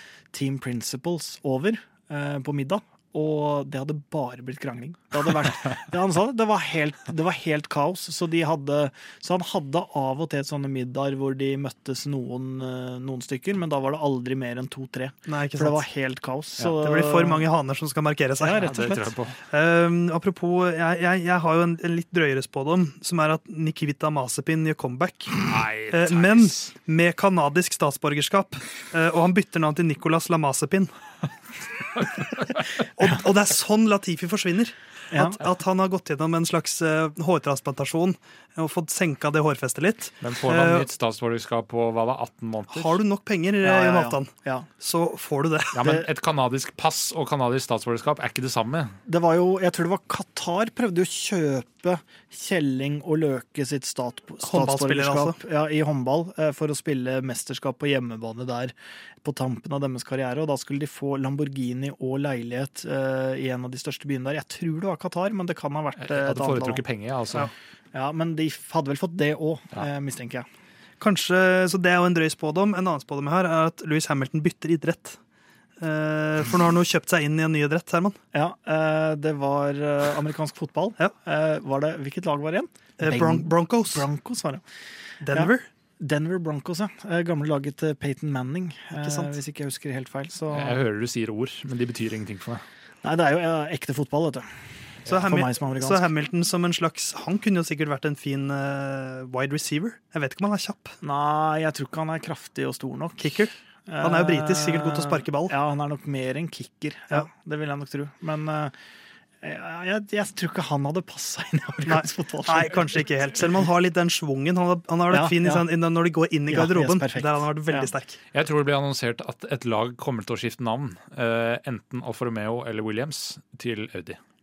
Team Principles over på middag. Og det hadde bare blitt krangling. Det hadde vært, det han sa, det var, helt, det var helt kaos. Så, de hadde, så han hadde av og til sånne middager hvor de møttes noen, eh, noen stykker, men da var det aldri mer enn to-tre. For det var helt kaos. Ja, Så Det blir for mange haner som skal markere seg. Ja, rett og slett. tror jeg på. Um, apropos, jeg, jeg, jeg har jo en, en litt drøyere spådom, som er at Nikivita Masepin gjør comeback. Nei, uh, men med kanadisk statsborgerskap. uh, og han bytter navn til Nicolas Lamazepin. og, og det er sånn Latifi forsvinner. Ja. At, at han har gått gjennom en slags uh, hårtransplantasjon og fått senka det hårfestet litt. Men får han uh, nytt statsborgerskap på hva da, 18 måneder? Har du nok penger, Ja, ja, ja, Jon ja. Så får du det. Ja, men Et kanadisk pass og kanadisk statsborgerskap er ikke det samme. Det var jo, jeg tror det var Qatar prøvde å kjøpe Kjelling og Løke sitt stat, statsborgerskap statsborgerskap ja, i håndball eh, for å spille mesterskap på hjemmebane der på tampen av deres karriere. Og da skulle de få Lamborghini og leilighet eh, i en av de største byene der. Jeg tror det var Qatar, men det kan ha vært et annet land. hadde foretrukket penger, altså. Ja, men de hadde vel fått det òg, Ja. mistenker jeg. Kanskje, så Det er jo en drøy spådom. En annen spådom jeg har, er at Louis Hamilton bytter idrett. Eh, for nå har han jo kjøpt seg inn i en ny idrett, Herman. Ja, eh, det var eh, amerikansk fotball. Ja. Eh, var det, hvilket lag var det igjen? Eh, Bron Broncos. Broncos, var det. Denver. Denver Broncos, ja. Eh, Gamle laget til Peyton Manning, eh, Ikke sant? hvis ikke jeg husker helt feil. Så... Jeg hører du sier ord, men de betyr ingenting for meg. Nei, det er jo eh, ekte fotball, vet du. Så, For Hami- meg som er så Hamilton som en slags Han kunne jo sikkert vært en fin uh, wide receiver. Jeg vet ikke om han er kjapp. Nei, jeg tror ikke han er kraftig og stor nok. Kicker. Han er jo britisk, sikkert god til å sparke ball. Ja, han er nok mer enn kicker. Ja, Ja. Det vil jeg nok tro. Men eh, jeg, jeg, jeg tror ikke han hadde passa inn i amerikansk fotball. Nei, kanskje ikke helt. Selv om han har litt den schwungen. Han har, han har vært Ja, fin ja. sånn- i når de går inn i Ja, garderoben. yes, der han har vært veldig Ja. sterk. Jeg tror det blir annonsert at et lag kommer til å skifte navn. uh, enten Alfa Romeo eller Williams til Audi.